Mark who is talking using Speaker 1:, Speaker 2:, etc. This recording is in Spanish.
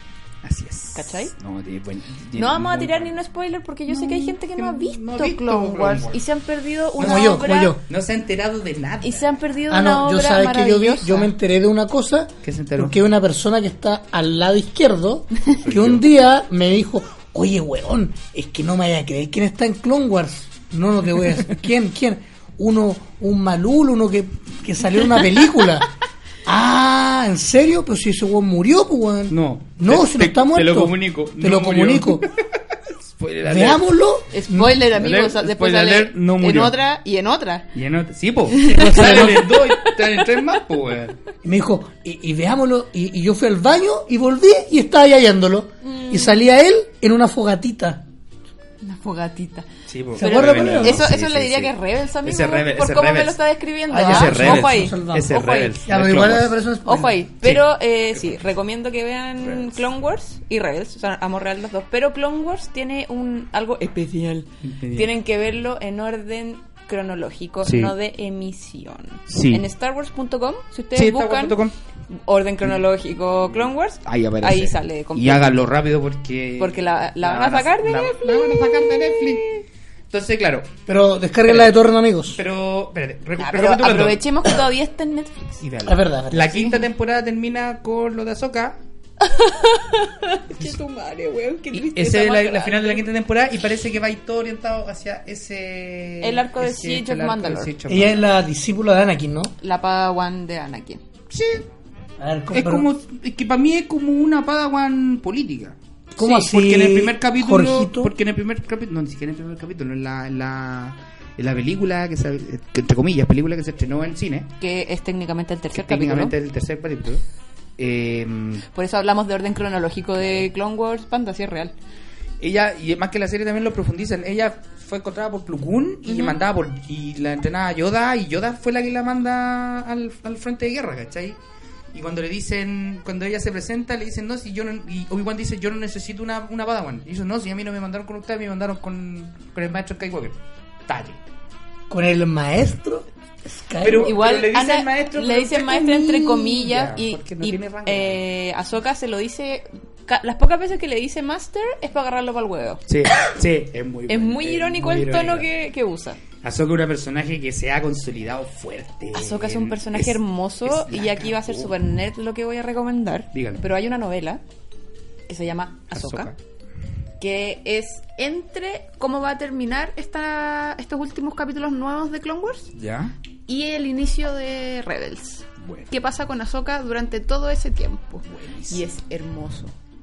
Speaker 1: así es.
Speaker 2: ¿Cachai?
Speaker 1: No, de- bueno, de-
Speaker 2: No vamos a
Speaker 1: muy
Speaker 2: tirar ni
Speaker 1: bueno.
Speaker 2: un spoiler porque yo sé que hay gente que no ha visto,
Speaker 1: no ha visto
Speaker 2: Clone,
Speaker 1: Clone
Speaker 2: Wars,
Speaker 1: Wars.
Speaker 2: y se han perdido una
Speaker 3: Como yo,
Speaker 2: obra
Speaker 3: como yo.
Speaker 1: No se ha enterado de nada.
Speaker 2: y se han perdido
Speaker 3: Ah,
Speaker 2: una
Speaker 3: no, yo
Speaker 2: obra
Speaker 3: sabes que yo vi,
Speaker 2: maravillosa.
Speaker 3: yo me enteré de una cosa,
Speaker 1: ¿Qué se enteró?
Speaker 3: porque hay una persona que está al lado izquierdo, que
Speaker 1: yo.
Speaker 3: un día me dijo, oye, weón, es que no me vaya a creer quién está en Clone Wars. No, no te voy a decir. ¿Quién? ¿Quién? Uno, un malul, uno que, que salió en una película. Ah, ¿en serio? Pero si ese weón murió, pues, weón.
Speaker 1: No.
Speaker 3: No,
Speaker 1: Te-
Speaker 3: si no
Speaker 1: te-
Speaker 3: está
Speaker 1: te
Speaker 3: muerto.
Speaker 1: lo comunico,
Speaker 3: Te
Speaker 1: no
Speaker 3: lo
Speaker 1: murió.
Speaker 3: comunico.
Speaker 1: Spoiler alert.
Speaker 3: Veámoslo.
Speaker 2: Spoiler, amigos.
Speaker 1: Mm. Alert,
Speaker 2: después
Speaker 1: spoiler
Speaker 2: sale
Speaker 1: alert, no
Speaker 2: en
Speaker 1: murió.
Speaker 2: otra y en otra.
Speaker 1: Y en otra. Sí, po. Salen en dos y salen tres más, po, weón.
Speaker 3: Y me dijo, y, y veámoslo. Y, y yo fui al baño y volví y estaba ahí hallándolo.
Speaker 2: Mm.
Speaker 3: Y salía él en una fogatita.
Speaker 2: Una fogatita.
Speaker 1: Sí, po.
Speaker 3: ¿Se acuerda,
Speaker 1: Rebel,
Speaker 3: Pablo?
Speaker 1: no,
Speaker 2: Eso,
Speaker 1: sí,
Speaker 2: eso
Speaker 1: sí,
Speaker 2: le diría
Speaker 1: sí.
Speaker 2: que es Rebels, amigo.
Speaker 1: Ese Rebel,
Speaker 2: por
Speaker 1: ese
Speaker 2: cómo me
Speaker 1: Rebels.
Speaker 2: lo está describiendo.
Speaker 3: Ah,
Speaker 2: ¿ah?
Speaker 1: Ese Rebels.
Speaker 2: Ojo ahí.
Speaker 3: Salvador.
Speaker 1: Ese
Speaker 2: Ojo ahí.
Speaker 1: Rebels.
Speaker 3: Ya,
Speaker 1: de
Speaker 3: pero
Speaker 1: Clone
Speaker 3: igual
Speaker 1: Wars.
Speaker 3: era por eso es-
Speaker 2: Ojo ahí.
Speaker 1: Sí.
Speaker 2: Pero eh, sí, recomiendo que vean
Speaker 1: Rebels.
Speaker 2: Clone Wars y Rebels. Son amor real los dos. Pero Clone Wars tiene un algo especial.
Speaker 1: Especial.
Speaker 2: Tienen que verlo en orden cronológico,
Speaker 1: Sí.
Speaker 2: no de emisión.
Speaker 1: Sí.
Speaker 2: En starwars.com, si ustedes
Speaker 1: Sí,
Speaker 2: buscan
Speaker 1: starwars.com.
Speaker 2: orden cronológico Clone Wars,
Speaker 1: Ahí aparece.
Speaker 2: sale
Speaker 1: Y
Speaker 2: completo.
Speaker 1: háganlo rápido porque.
Speaker 2: Porque la- la van a sacar de
Speaker 1: la-
Speaker 2: Netflix.
Speaker 1: La van a sacar de Netflix. Entonces, claro.
Speaker 3: Pero descárguenla de torno, amigos.
Speaker 1: Pero. Espérate, recu-
Speaker 2: Ah, pero
Speaker 1: recapitulando.
Speaker 2: aprovechemos que todavía está en Netflix.
Speaker 1: Y véanla.
Speaker 3: Es verdad, es verdad.
Speaker 1: La quinta temporada termina con lo de Ahsoka.
Speaker 2: Che tu madre, weón, qué
Speaker 1: Y
Speaker 2: tristeza
Speaker 1: Ese es
Speaker 2: más
Speaker 1: la, la
Speaker 2: grande.
Speaker 1: final de la quinta temporada y parece que va a ir todo orientado hacia ese.
Speaker 2: El arco de
Speaker 1: ese-
Speaker 2: Siege
Speaker 1: el
Speaker 2: of
Speaker 1: arco de
Speaker 2: Mandalore.
Speaker 1: Siege of
Speaker 3: Ella es la discípula de Anakin, ¿no?
Speaker 2: La Padawan de Anakin.
Speaker 1: Sí,
Speaker 3: A ver,
Speaker 1: es
Speaker 3: pero-
Speaker 1: como. Es que para mí es como una Padawan política.
Speaker 3: ¿Cómo
Speaker 1: Sí,
Speaker 3: así,
Speaker 1: Porque en el primer capítulo.
Speaker 3: Jorgito?
Speaker 1: Porque en el primer capítulo. No, ni siquiera en el primer capítulo. En la, en la, en la película, que se- que entre comillas, película que se estrenó en cine.
Speaker 2: Que es técnicamente el
Speaker 1: Que
Speaker 2: tercer capítulo.
Speaker 1: técnicamente es el tercer capítulo. Eh,
Speaker 2: Por eso hablamos de orden cronológico de Clone Wars, Panda, sí es real.
Speaker 1: ella y más que la serie también lo profundizan ella fue encontrada por Plukun y
Speaker 2: Ujú.
Speaker 1: mandada por y la entrenaba a Yoda y Yoda fue la que la manda al, al frente de guerra ¿cachai? y cuando le dicen cuando ella se presenta le dicen no si yo no y Obi-Wan dice yo no necesito una, una Padawan y eso no si a mí no me mandaron con usted me mandaron con, con el maestro Skywalker talle
Speaker 3: Con el maestro. Skywalker.
Speaker 1: Pero-
Speaker 2: Igual
Speaker 1: le dice
Speaker 2: Ana-
Speaker 1: el maestro,
Speaker 2: le
Speaker 1: pero
Speaker 2: dice el
Speaker 1: entre
Speaker 2: maestro entre
Speaker 1: comillas,
Speaker 2: comillas y, eh,
Speaker 1: porque no
Speaker 2: y,
Speaker 1: tiene rango.
Speaker 2: eh, Ahsoka se lo dice ca- las pocas veces que le dice Master es para agarrarlo para el huevo.
Speaker 1: Sí, sí, es muy
Speaker 2: Es
Speaker 1: bueno,
Speaker 2: muy irónico
Speaker 1: muy
Speaker 2: el tono
Speaker 1: irónico.
Speaker 2: que, que usa.
Speaker 1: Ahsoka es un personaje que se ha consolidado fuerte.
Speaker 2: Ahsoka es un personaje
Speaker 1: Es-
Speaker 2: hermoso
Speaker 1: es la
Speaker 2: y aquí va a ser
Speaker 1: cagó.
Speaker 2: super nerd lo que voy a recomendar.
Speaker 1: Dígalo.
Speaker 2: Pero hay una novela que se llama
Speaker 1: Ahsoka.
Speaker 2: Ahsoka, que es entre cómo va a terminar esta, estos últimos capítulos nuevos de Clone Wars
Speaker 1: ¿Ya?
Speaker 2: y el inicio de Rebels.
Speaker 1: Bueno.
Speaker 2: ¿Qué pasa con Ahsoka durante todo ese tiempo?
Speaker 1: Buenísimo.
Speaker 2: Y es hermoso.